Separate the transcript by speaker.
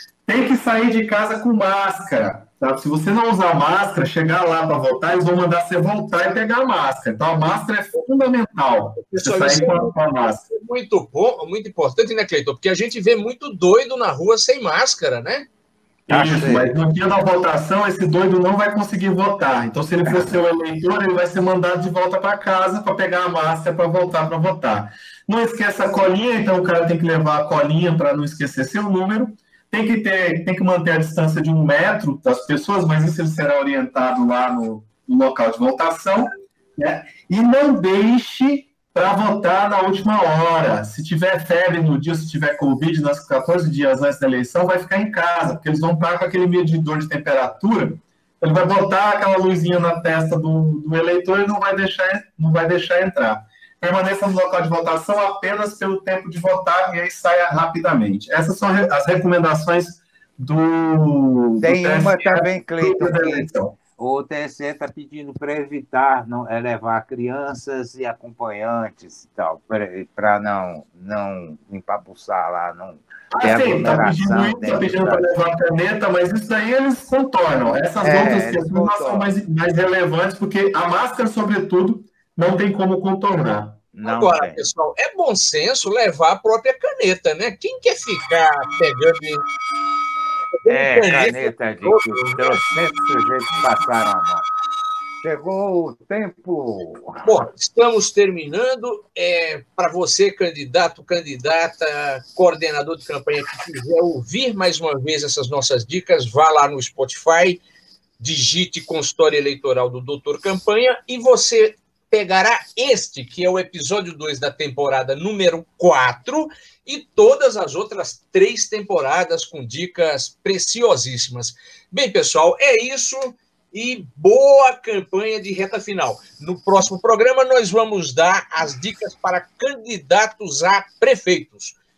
Speaker 1: Tem que sair de casa com máscara. Tá? Se você não usar máscara, chegar lá para votar, eles vão mandar você voltar e pegar a máscara. Então, a máscara é fundamental.
Speaker 2: Pessoal, máscara. É muito bom, muito importante, né, Cleiton? Porque a gente vê muito doido na rua sem máscara, né?
Speaker 1: Isso, mas no dia da votação, esse doido não vai conseguir votar. Então, se ele for seu eleitor, ele vai ser mandado de volta para casa para pegar a máscara para voltar para votar. Não esqueça a colinha, então o cara tem que levar a colinha para não esquecer seu número. Tem que ter, tem que manter a distância de um metro das pessoas, mas isso será orientado lá no, no local de votação. Né? E não deixe para votar na última hora. Se tiver febre no dia, se tiver Covid nos 14 dias antes da eleição, vai ficar em casa, porque eles vão estar com aquele medidor de temperatura. Ele vai botar aquela luzinha na testa do, do eleitor e não vai deixar, não vai deixar entrar. Permaneça no local de votação apenas pelo tempo de votar e aí saia rapidamente. Essas são as recomendações do.
Speaker 3: Tem do uma também, Cleiton, o TSE está pedindo para evitar não, é, levar crianças e acompanhantes e tal, para não, não empapuçar lá, não
Speaker 1: ah, sim, está pedindo isso, está pedindo para levar caneta, mas isso aí eles contornam. Essas é, outras questões são mais, mais relevantes, porque a máscara, sobretudo, não tem como contornar.
Speaker 2: Não Agora, tem. pessoal, é bom senso levar a própria caneta, né? Quem quer ficar pegando
Speaker 3: é, caneta de que os trocentos sujeitos passaram a mão. Chegou o tempo.
Speaker 2: Bom, estamos terminando. É, Para você, candidato, candidata, coordenador de campanha que quiser ouvir mais uma vez essas nossas dicas, vá lá no Spotify, digite consultório eleitoral do Doutor Campanha e você pegará este, que é o episódio 2 da temporada número 4, e todas as outras três temporadas com dicas preciosíssimas. Bem, pessoal, é isso e boa campanha de reta final. No próximo programa, nós vamos dar as dicas para candidatos a prefeitos.